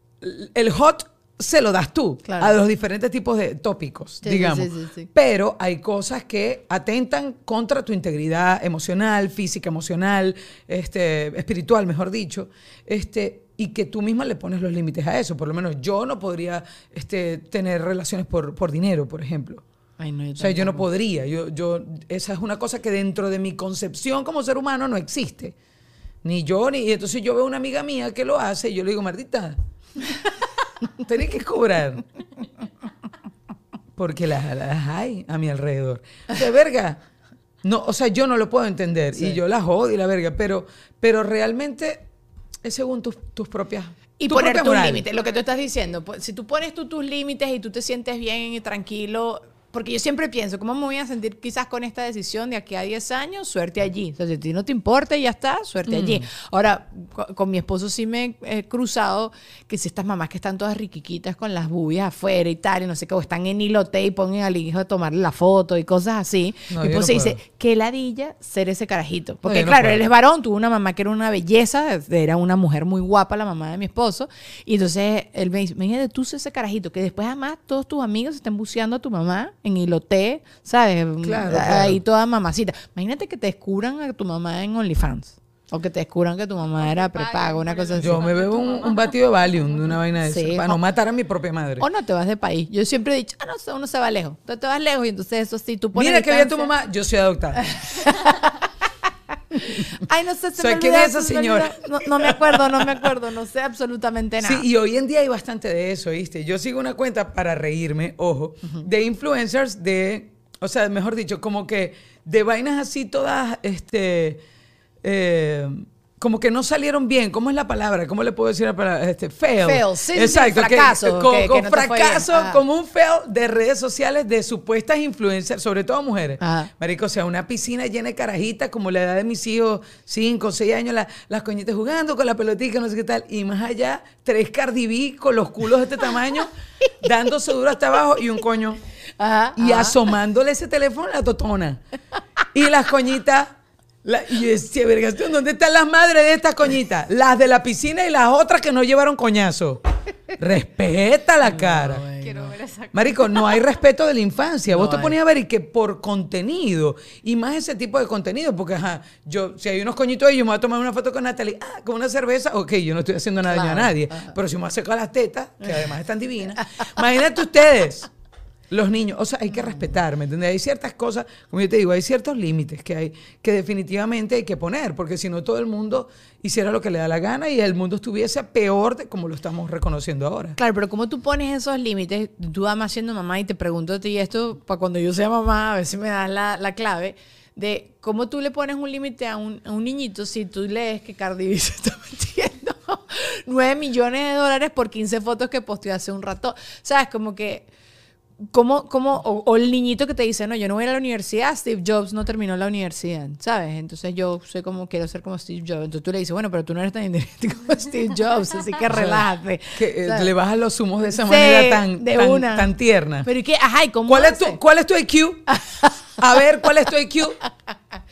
el hot se lo das tú Claro. a los diferentes tipos de tópicos, Sí, digamos. sí, sí, sí. Pero hay cosas que atentan contra tu integridad emocional, física, emocional, este, espiritual, mejor dicho, este, y que tú misma le pones los límites a eso. Por lo menos yo no podría este, tener relaciones por, por dinero, por ejemplo. Ay, no, yo O sea, yo no podría. Yo, yo, esa es una cosa que dentro de mi concepción como ser humano no existe. Ni yo, ni. Y entonces yo veo una amiga mía que lo hace y yo le digo, Martita, tenés que cobrar. Porque las, las hay a mi alrededor. O sea, verga. No, o sea, yo no lo puedo entender. Y yo las odio la verga. Pero, pero realmente es según tus, tus propias. Y tu poner tus límites, lo que tú estás diciendo. Si tú pones tú tus límites y tú te sientes bien y tranquilo, porque yo siempre pienso, ¿cómo me voy a sentir quizás con esta decisión de aquí a 10 años? Suerte allí. O sea, si a ti no te importa y ya está, suerte Mm. allí. Ahora, co- con, mi esposo sí me he cruzado que si estas mamás que están todas riquiquitas con las bubias afuera y tal, y no sé qué, o están en hilote y ponen al hijo a tomarle la foto y cosas así. No, mi yo no esposo dice, qué ladilla ser ese carajito. Porque no claro, puedo. él es varón, tuvo una mamá que era una belleza, era una mujer muy guapa, la mamá de mi esposo. Y entonces él me dice, imagínate tú ser ese carajito, que después además todos tus amigos estén buceando a tu mamá en hilote, ¿sabes? Claro, Ahí claro. toda mamacita. Imagínate que te descubran a tu mamá en OnlyFans. O que te descubran que tu mamá era prepago, una cosa así. Yo me bebo un, un batido de Valium de una vaina de Sí. esa, para no matar a mi propia madre. O no te vas de país. Yo siempre he dicho, ah, no, uno se va lejos. Tú te vas lejos y entonces eso sí, tú pones Mira que bien tu mamá, yo soy adoptada. Ay, no sé, se me ¿quién es esa señora? no me acuerdo, no me acuerdo, no sé absolutamente nada. Sí, y hoy en día hay bastante de eso, ¿viste? Yo sigo una cuenta para reírme, ojo, de influencers de, o sea, mejor dicho, como que de vainas así todas, este, eh, como que no salieron bien. ¿Cómo es la palabra? ¿Cómo le puedo decir la palabra? Este, fail. Fail, sí, sí, sí, Exacto. que- fracaso, con que- que con no fracaso, como un fail de redes sociales de supuestas influencers, sobre todo mujeres. Ajá. Marico, o sea, una piscina llena de carajitas, como la edad de mis hijos, 5, 6 años, la- las coñitas jugando con la pelotica, no sé qué tal. Y más allá, tres Cardi B con los culos de este tamaño, dándose duro hasta abajo y un coño. Ajá, Y ajá. asomándole ese teléfono a la totona. Y las coñitas. La- y yo decía, vergación, ¿dónde están las madres de estas coñitas? Las de la piscina y las otras que no llevaron coñazo. Respeta la cara. Quiero ver esa Marico, no hay respeto de la infancia. Vos No te hay. ponías a ver y que por contenido, y más ese tipo de contenido, porque ajá, yo, si hay unos coñitos ahí, yo me voy a tomar una foto con Natalie, ah, con una cerveza, ok, yo no estoy haciendo nada daño a nadie, ajá. pero si me acerco a las tetas, que además están divinas, imagínate ustedes. Los niños, o sea, hay que respetar, ¿me entiendes? Hay ciertas cosas, como yo te digo, hay ciertos límites que hay que definitivamente hay que poner, porque si no todo el mundo hiciera lo que le da la gana y el mundo estuviese peor de como lo estamos reconociendo ahora. Claro, pero como tú pones esos límites, tú además siendo mamá y te pregunto a ti esto, para cuando yo sea mamá, a ver si me das la, la clave, de cómo tú le pones un límite a a un niñito si tú lees que Cardi B se está metiendo 9 millones de dólares por 15 fotos que posteó hace un rato. ¿Sabes? Como que... ¿Cómo, cómo, o, o el niñito que te dice, no, yo no voy a ir a la universidad, Steve Jobs no terminó la universidad, ¿sabes? Entonces yo soy como, quiero ser como Steve Jobs. Entonces tú le dices, bueno, pero tú no eres tan inteligente como Steve Jobs, así que relájate. Que eh, le bajas los humos de esa Sí, manera tan, de tan, una. tan tierna. Pero ¿y qué? Ajá, ¿y cómo ¿Cuál es, tu, ¿Cuál es tu IQ? A ver, ¿cuál es tu IQ?